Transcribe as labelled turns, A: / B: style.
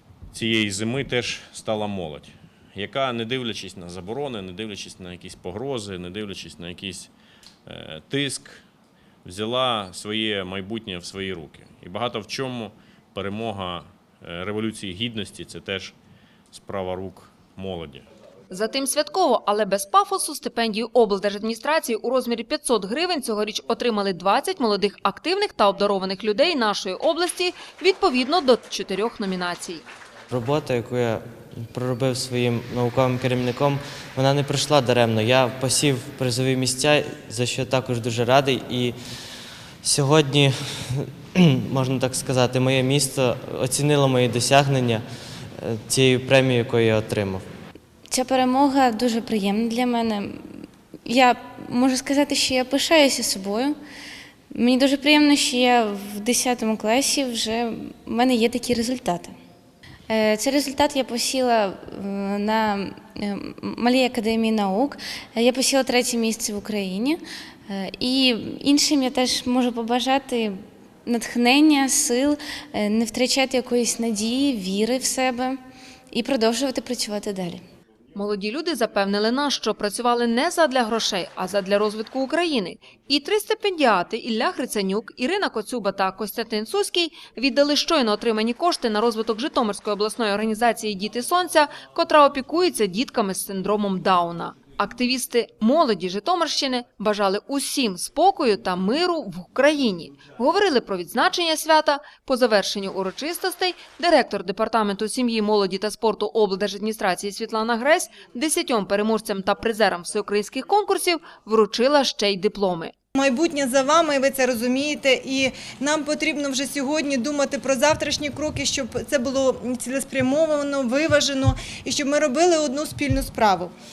A: цієї зими, теж стала молодь, яка, не дивлячись на заборони, не дивлячись на якісь погрози, не дивлячись на якийсь е, тиск, взяла своє майбутнє в свої руки. І багато в чому перемога е, Революції Гідності це теж справа рук молоді.
B: Затим святково, але без пафосу, стипендію облдержадміністрації у розмірі 500 гривень цьогоріч отримали 20 молодих активних та обдарованих людей нашої області відповідно до чотирьох номінацій.
C: Робота, яку я проробив своїм науковим керівником, вона не пройшла даремно. Я посів призові місця, за що також дуже радий. І сьогодні, можна так сказати, моє місто оцінило мої досягнення е, цією премією, яку я отримав.
D: Ця перемога дуже приємна для мене. Я можу сказати, що я пишаюся собою. Мені дуже приємно, що я в 10 класі вже в мене є такі результати. Е, Цей результат я посіла е, на е, Малій академії наук. Я посіла третє місце в Україні. І іншим я теж можу побажати натхнення, сил, не втрачати якоїсь надії, віри в себе і продовжувати працювати далі.
B: Молоді люди запевнили нас, що працювали не задля грошей, а задля розвитку України. І три стипендіати Ілля Хриценюк, Ірина Коцюба та Костянтин Суський віддали щойно отримані кошти на розвиток Житомирської обласної організації Діти Сонця, котра опікується дітками з синдромом Дауна. Активісти молоді Житомирщини бажали усім спокою та миру в Україні. Говорили про відзначення свята. По завершенню урочистостей директор департаменту сім'ї, молоді та спорту облдержадміністрації Світлана Гресь десятьом переможцям та призерам всеукраїнських конкурсів вручила ще й дипломи.
E: Майбутнє за вами, ви це розумієте. І нам потрібно вже сьогодні думати про завтрашні кроки, щоб це було цілеспрямовано, виважено і щоб ми робили одну спільну справу.